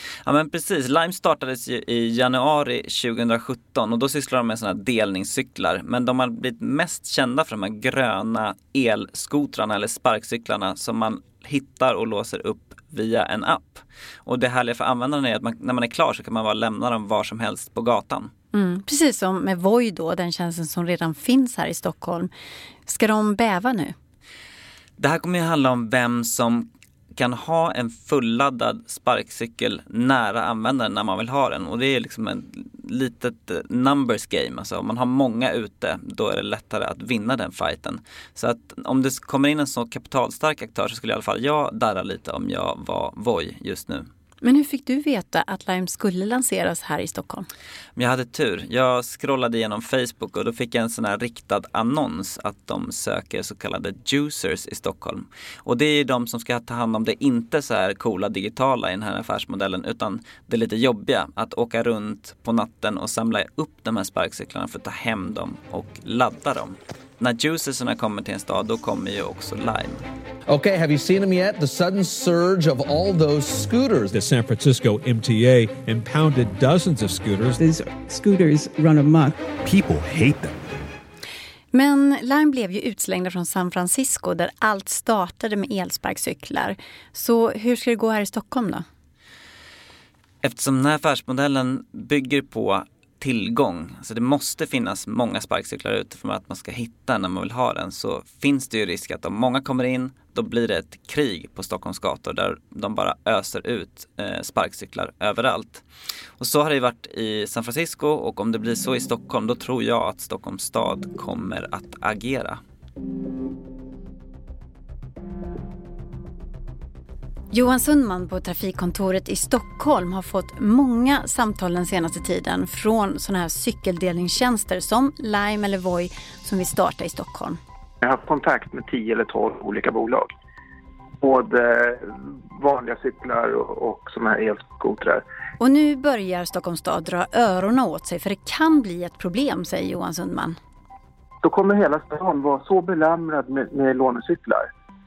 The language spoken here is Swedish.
Ja men precis. Lime startades ju i januari 2017 och då sysslar de med sådana delningscyklar. Men de har blivit mest kända för de här gröna elskotrarna eller sparkcyklarna som man hittar och låser upp via en app. Och det härliga för användaren är att man, när man är klar så kan man bara lämna dem var som helst på gatan. Mm, precis som med Voi då, den tjänsten som redan finns här i Stockholm. Ska de bäva nu? Det här kommer ju handla om vem som kan ha en fulladdad sparkcykel nära användaren när man vill ha den och det är liksom ett litet eh, numbers game. Alltså om man har många ute då är det lättare att vinna den fighten. Så att om det kommer in en så kapitalstark aktör så skulle i alla fall jag darra lite om jag var Voi just nu. Men hur fick du veta att Lime skulle lanseras här i Stockholm? Jag hade tur. Jag scrollade igenom Facebook och då fick jag en sån här riktad annons att de söker så kallade juicers i Stockholm. Och det är de som ska ta hand om det inte så här coola digitala i den här affärsmodellen utan det lite jobbiga att åka runt på natten och samla upp de här sparkcyklarna för att ta hem dem och ladda dem när juicersarna kommer till en stad, då kommer ju också Lime. Okay, have you seen them yet? The sudden surge of all those scooters. The San Francisco MTA impounded dozens of scooters. These scooters run amok. People hate them. Men Lime blev ju utslängda från San Francisco där allt startade med elsparkcyklar. Så hur ska det gå här i Stockholm då? Eftersom den här affärsmodellen bygger på tillgång. Så det måste finnas många sparkcyklar ute för att man ska hitta när man vill ha den. Så finns det ju risk att om många kommer in, då blir det ett krig på Stockholms gator där de bara öser ut eh, sparkcyklar överallt. Och så har det varit i San Francisco och om det blir så i Stockholm, då tror jag att Stockholms stad kommer att agera. Johan Sundman på Trafikkontoret i Stockholm har fått många samtal den senaste tiden från sådana här cykeldelningstjänster som Lime eller Voi som vill starta i Stockholm. Jag har haft kontakt med 10 eller 12 olika bolag både vanliga cyklar och, och såna här elskotrar. Och nu börjar Stockholms stad dra öronen åt sig för det kan bli ett problem, säger Johan Sundman. Då kommer hela stan vara så belamrad med, med lånecyklar